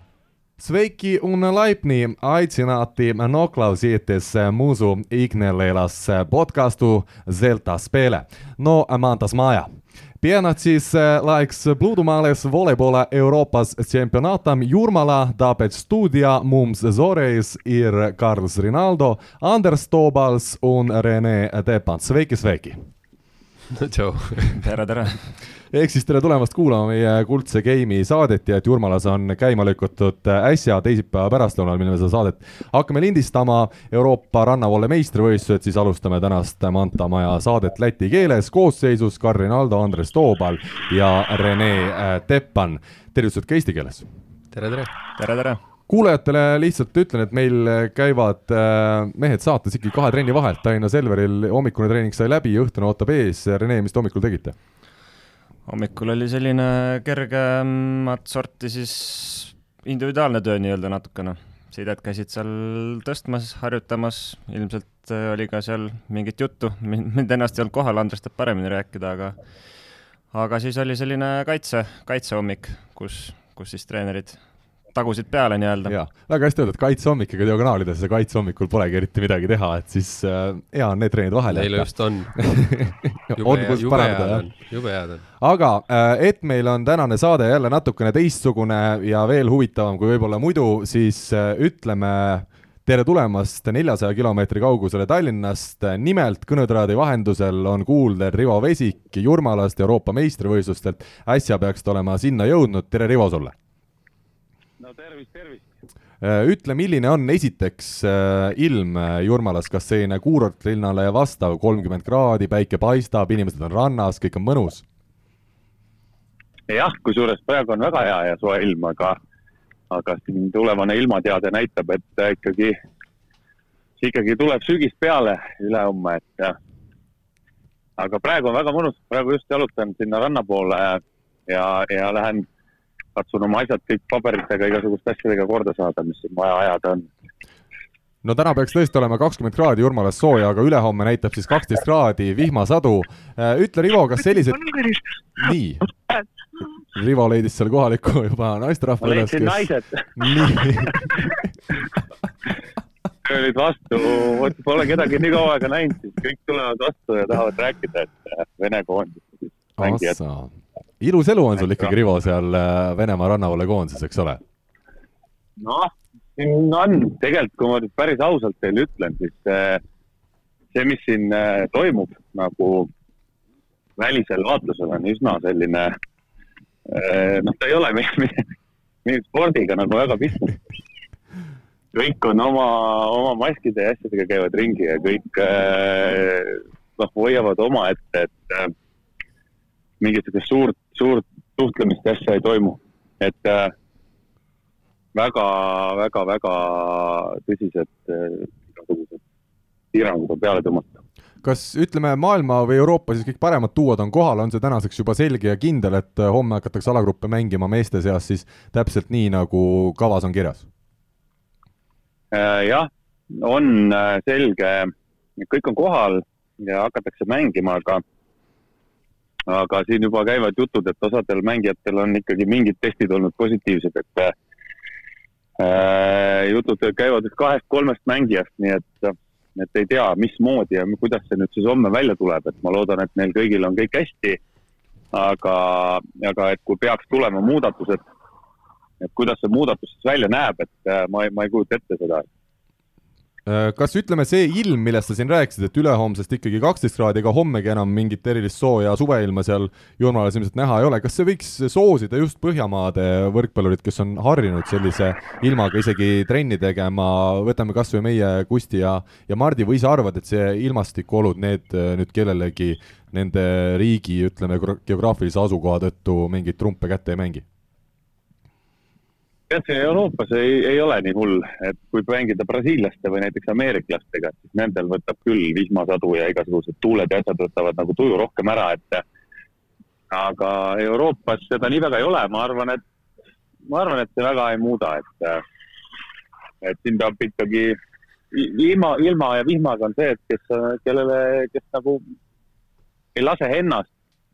Sveiki un laipni aicināti noklausīties mūsu iknelēlas podkāstu Zelta spēle no Mantas mājā. Pienācis laiks plūdumālies volejbola Eiropas čempionātam Jūrmalā, tāpēc studijā mums Zorejas ir Karls Rinaldo, Anders Tobals un Renē Tepans. Sveiki, sveiki! tšau. tere, tere! Ehk siis tere tulemast kuulama meie Kuldse Game'i saadet ja et Jurmalas on käima lükatud äsja teisipäeva pärastlõunal, mil me seda saadet hakkame lindistama. Euroopa rannavoole meistrivõistlused, siis alustame tänast Manta Maja saadet läti keeles koosseisus Karin Aldo, Andres Toobal ja Rene äh, Teppan. tervitused ka eesti keeles. tere, tere! tere, tere! kuulajatele lihtsalt ütlen, et meil käivad äh, mehed saates ikkagi kahe trenni vahelt, Tallinna Selveril hommikune treening sai läbi, õhtune ootab ees. Rene, mis te hommikul tegite? Hommikul oli selline kergemat sorti siis individuaalne töö nii-öelda natukene. sidet käisid seal tõstmas, harjutamas, ilmselt äh, oli ka seal mingit juttu, mind ennast ei olnud kohal, Andres teab paremini rääkida, aga aga siis oli selline kaitse, kaitsehommik, kus, kus siis treenerid tagusid peale nii-öelda. jaa, väga hästi öeldud, kaitsehommik, ega diagonaalides ja kaitsehommikul polegi eriti midagi teha, et siis äh, hea on need treenid vahele jätta. Neil just on on, kus parandada, jah. jube head on. aga äh, et meil on tänane saade jälle natukene teistsugune ja veel huvitavam kui võib-olla muidu, siis äh, ütleme tere tulemast neljasaja kilomeetri kaugusele Tallinnast. nimelt kõnetraadi vahendusel on kuulda Rivo Vesik Jurmalast Euroopa meistrivõistlustelt. äsja peaks ta olema sinna jõudnud, tere Rivo sulle! Tervist, tervist! ütle, milline on esiteks äh, ilm Jurmalas, kas selline kuurortlinnale vastav, kolmkümmend kraadi, päike paistab, inimesed on rannas, kõik on mõnus? jah, kusjuures praegu on väga hea ja soe ilm, aga, aga siin tulevane ilmateade näitab, et ikkagi, ikkagi tuleb sügis peale ülehomme, et aga praegu on väga mõnus, praegu just jalutan sinna ranna poole ja, ja lähen katsun oma asjad kõik paberitega, igasuguste asjadega korda saada, mis siin vaja ajada on. no täna peaks tõesti olema kakskümmend kraadi Jurmalas sooja, aga ülehomme näitab siis kaksteist kraadi, vihmasadu. Äh, ütle, Rivo, kas sellised, nii, Rivo leidis seal kohaliku juba naisterahva üles, kes naised. nii nüüd vastu, vot pole kedagi nii kaua aega näinud, siis kõik tulevad vastu ja tahavad rääkida, et äh, Vene koondis mängijad ilus elu on sul ikkagi, Rivo, seal äh, Venemaa rannavalla koondises, eks ole? noh, siin on, tegelikult kui ma nüüd päris ausalt teile ütlen, siis äh, see, mis siin äh, toimub nagu välisel vaatlusel on üsna selline, noh, ta ei ole mingi spordiga nagu väga pistmist. kõik on oma, oma maskide ja asjadega käivad ringi ja kõik noh, hoiavad omaette, et mingisugust suurt, suurt suhtlemist ja asja ei toimu. et äh, väga, väga, väga tõsised äh, igasugused piirangud on peale tõmmata. kas ütleme, maailma või Euroopa siis kõik paremad tuuad on kohal, on see tänaseks juba selge ja kindel, et äh, homme hakatakse alagruppe mängima meeste seas siis täpselt nii, nagu kavas on kirjas? Äh, jah, on selge, kõik on kohal ja hakatakse mängima, aga aga siin juba käivad jutud, et osadel mängijatel on ikkagi mingid testid olnud positiivsed, et äh, jutud käivad kahest-kolmest mängijast, nii et, et ei tea, mismoodi ja kuidas see nüüd siis homme välja tuleb, et ma loodan, et neil kõigil on kõik hästi. aga, aga et kui peaks tulema muudatused, et kuidas see muudatus siis välja näeb, et äh, ma ei, ma ei kujuta ette seda Äh, kas ütleme, see ilm, millest sa siin rääkisid, et ülehomsest ikkagi kaksteist kraadi, ega hommegi enam mingit erilist sooja suveilma seal Jurmalas ilmselt näha ei ole, kas see võiks soosida just Põhjamaade võrkpallurid, kes on harjunud sellise ilmaga isegi trenni tegema, võtame kas või meie Kusti ja, ja Mardi, või sa arvad, et see ilmastikuolud, need äh, nüüd kellelegi nende riigi, ütleme, geograafilise asukoha tõttu mingeid trumpe kätte ei mängi? Jah, see Euroopas ei, ei ole nii hull, et kui mängida brasiillaste või näiteks ameeriklastega, siis nendel võtab küll vihmasadu ja igasugused tuuled ja asjad võtavad nagu tuju rohkem ära, et aga Euroopas seda nii väga ei ole, ma arvan, et, ma arvan, et see väga ei muuda, et et siin peab ikkagi ilma, ilma ja vihmaga on see, et kes, kellele, kes nagu ei lase ennast